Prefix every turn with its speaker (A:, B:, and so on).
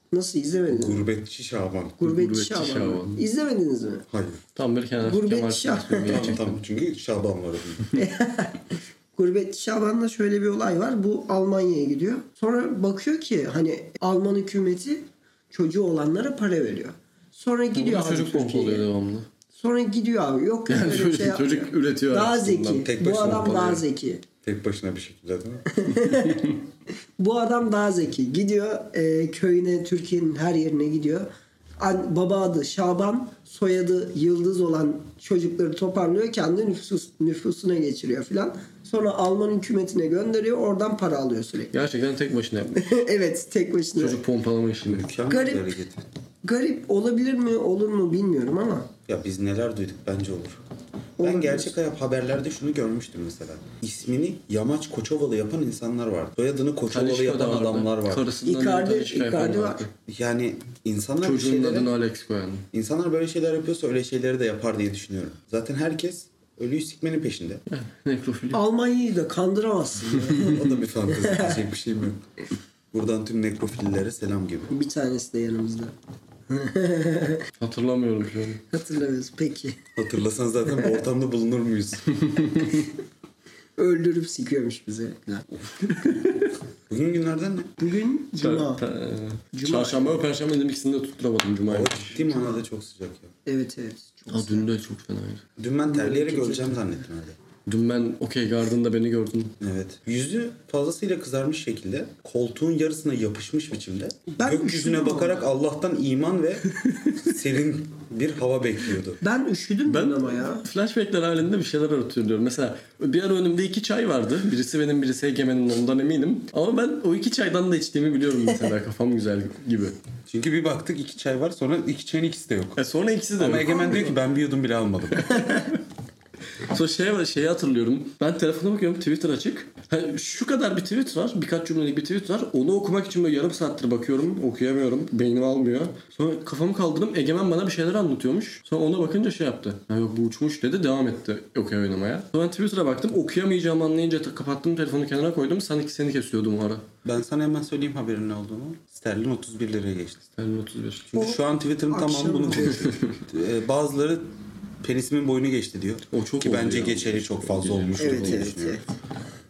A: Nasıl izlemediniz?
B: Gurbetçi Şaban.
A: Gurbetçi,
C: Gurbetçi
A: Şaban.
C: Şaban.
A: İzlemediniz mi?
B: Hayır.
C: Tam bir kenar.
A: Gurbetçi
C: Kemal
A: şah.
C: Sunal filmi.
B: Tamam tamam çünkü Şaban var orada.
A: Gurbetçi Şaban'la şöyle bir olay var. Bu Almanya'ya gidiyor. Sonra bakıyor ki hani Alman hükümeti çocuğu olanlara para veriyor. Sonra gidiyor
C: Gidiyor
A: abi
C: çocuk pompalıyor
A: Türkiye'ye.
C: devamlı.
A: Sonra gidiyor abi. Yok
C: Yani
A: öyle bir şey
C: çocuk-
A: yapmıyor.
C: çocuk üretiyor
A: Daha
C: aslında.
A: zeki.
B: Tek
A: Bu
B: başına
A: adam daha
B: yapamıyor.
A: zeki.
B: Tek başına bir şekilde değil mi?
A: Bu adam daha zeki. Gidiyor e, köyüne, Türkiye'nin her yerine gidiyor. An, baba adı Şaban, soyadı Yıldız olan çocukları toparlıyor. Kendi nüfus, nüfusuna geçiriyor filan. Sonra Alman hükümetine gönderiyor. Oradan para alıyor sürekli.
C: Gerçekten tek başına yapmış.
A: evet tek başına.
C: Çocuk pompalama işini.
B: Mükemmel
A: Garip.
B: bir hareket.
A: Garip olabilir mi olur mu bilmiyorum ama.
B: Ya biz neler duyduk bence olur.
A: Olur
B: Ben gerçek hayat haberlerde şunu görmüştüm mesela. İsmini Yamaç Koçovalı yapan insanlar vardı. Soyadını Koçovalı
C: Talişka
B: yapan
C: da vardı.
B: adamlar vardı.
C: Karısından
A: Icardi-
C: Icardi,
A: Icardi var.
B: Yani insanlar bir
C: Çocuğun
B: şeylere-
C: adını Alex koyan.
B: insanlar böyle şeyler yapıyorsa öyle şeyleri de yapar diye düşünüyorum. Zaten herkes ölüyü sikmenin peşinde.
C: Eh, Nekrofili.
A: Almanya'yı da kandıramazsın. ya.
B: o da bir fantezi diyecek bir şey mi? yok. Buradan tüm nekrofillere selam gibi.
A: bir tanesi de yanımızda.
C: Hatırlamıyorum şu an.
A: Hatırlamıyoruz peki.
B: Hatırlasan zaten bu ortamda bulunur muyuz?
A: Öldürüp sikiyormuş bize.
B: Bugün günlerden ne?
A: Bugün cuma.
C: e, Çarşamba ve perşembe dedim ikisini de tutturamadım Cuma'ya.
B: Ciddi manada çok sıcak ya.
A: Evet evet. Çok
C: Aa, dün de çok fenaydı.
B: Dün ben terleyerek öleceğim zannettim herhalde.
C: Dün ben okey gardında beni gördün.
B: Evet. Yüzü fazlasıyla kızarmış şekilde koltuğun yarısına yapışmış biçimde
A: Ben
B: gökyüzüne
A: üşüdüm
B: bakarak Allah'tan iman ve serin bir hava bekliyordu.
A: Ben üşüdüm ben
C: Ben
A: ama ya.
C: flashbackler halinde bir şeyler hatırlıyorum. Mesela bir ara önümde iki çay vardı. Birisi benim birisi Egemen'in ondan eminim. Ama ben o iki çaydan da içtiğimi biliyorum mesela kafam güzel gibi.
B: Çünkü bir baktık iki çay var sonra iki çayın ikisi de yok.
C: E sonra ikisi de
B: Ama
C: yok.
B: Egemen diyor ki ben bir yudum bile almadım.
C: Sonra şey var, şeyi hatırlıyorum. Ben telefona bakıyorum Twitter açık. Ha, şu kadar bir tweet var. Birkaç cümlelik bir tweet var. Onu okumak için böyle yarım saattir bakıyorum. Okuyamıyorum. Beynim almıyor. Sonra kafamı kaldırdım. Egemen bana bir şeyler anlatıyormuş. Sonra ona bakınca şey yaptı. Ha yok bu uçmuş dedi. Devam etti okuya oynamaya. Sonra ben Twitter'a baktım. Okuyamayacağımı anlayınca ta- kapattım telefonu kenara koydum. Sanki seni kesiyordum o ara.
B: ben sana hemen söyleyeyim haberin ne olduğunu. Sterlin 31 liraya geçti.
C: Telefon 31.
B: Çünkü şu an Twitter'ın
A: akşam
B: tamamı bunu
A: oluyor.
B: konuşuyor. Ee, bazıları penisimin boyunu geçti diyor.
C: O çok
B: ki
C: oldu
B: bence
C: ya.
B: geçeli çok fazla olmuştur
A: Evet
B: diye
A: evet
B: düşünüyorum.
A: evet.